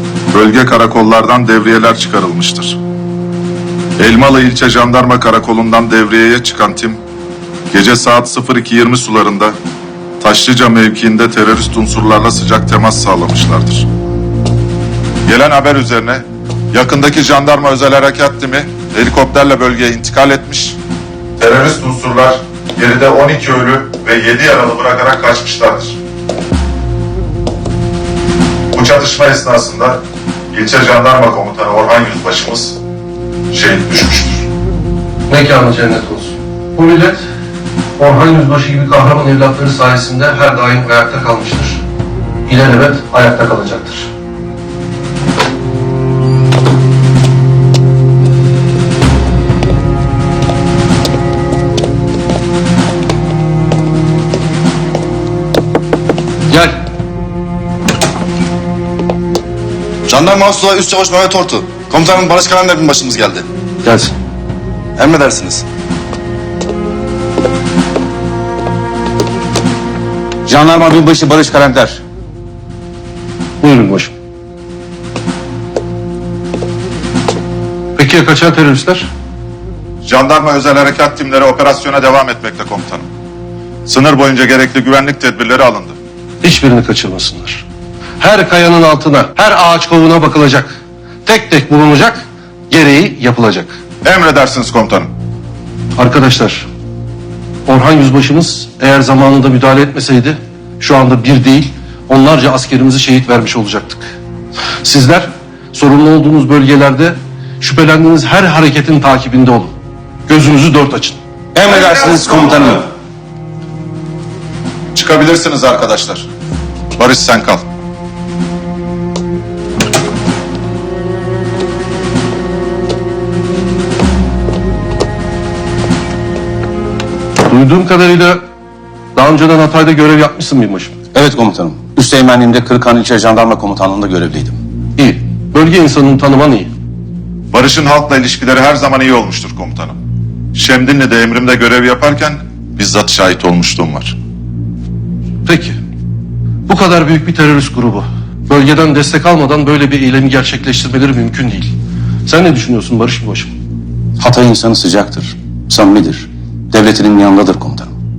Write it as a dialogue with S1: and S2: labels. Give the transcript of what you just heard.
S1: bölge karakollardan devriyeler çıkarılmıştır. Elmalı İlçe Jandarma Karakolu'ndan devriyeye çıkan tim, gece saat 02.20 sularında Taşlıca mevkiinde terörist unsurlarla sıcak temas sağlamışlardır. Gelen haber üzerine yakındaki jandarma özel harekat timi helikopterle bölgeye intikal etmiş. Terörist unsurlar geride 12 ölü ve 7 yaralı bırakarak kaçmışlardır. Bu çatışma esnasında ilçe jandarma komutanı Orhan Yüzbaşımız şehit düşmüştür.
S2: Mekanı cennet olsun. Bu millet Orhan Yüzbaşı gibi kahraman evlatları sayesinde her daim ayakta kalmıştır. İlelebet ayakta kalacaktır.
S3: Jandarma Asula Üst Çavuş Mehmet Ortu. Komutanım Barış Kalender binbaşımız geldi.
S2: Gelsin.
S3: Emredersiniz.
S4: Jandarma binbaşı Barış Kalender.
S2: Buyurun başım. Peki ya kaçan teröristler?
S1: Jandarma özel harekat timleri operasyona devam etmekte komutanım. Sınır boyunca gerekli güvenlik tedbirleri alındı.
S2: Hiçbirini kaçırmasınlar. Her kayanın altına, her ağaç kovuğuna bakılacak. Tek tek bulunacak, gereği yapılacak.
S1: Emredersiniz komutanım.
S2: Arkadaşlar, Orhan Yüzbaşımız eğer zamanında müdahale etmeseydi şu anda bir değil onlarca askerimizi şehit vermiş olacaktık. Sizler sorumlu olduğunuz bölgelerde şüphelendiğiniz her hareketin takibinde olun. Gözünüzü dört açın.
S4: Emredersiniz komutanım.
S1: Çıkabilirsiniz arkadaşlar. Barış sen kal.
S2: Duyduğum kadarıyla daha önceden Hatay'da görev yapmışsın binbaşım.
S4: Evet komutanım. Üsteğmenliğimde Kırıkhan İlçe Jandarma Komutanlığı'nda görevliydim.
S2: İyi. Bölge insanını tanıman iyi.
S1: Barış'ın halkla ilişkileri her zaman iyi olmuştur komutanım. Şemdinli'de emrimde görev yaparken bizzat şahit olmuşluğum var.
S2: Peki. Bu kadar büyük bir terörist grubu. Bölgeden destek almadan böyle bir eylemi gerçekleştirmeleri mümkün değil. Sen ne düşünüyorsun Barış Binbaşım?
S4: Hatay insanı sıcaktır, samimidir. Devletinin yanındadır komutanım.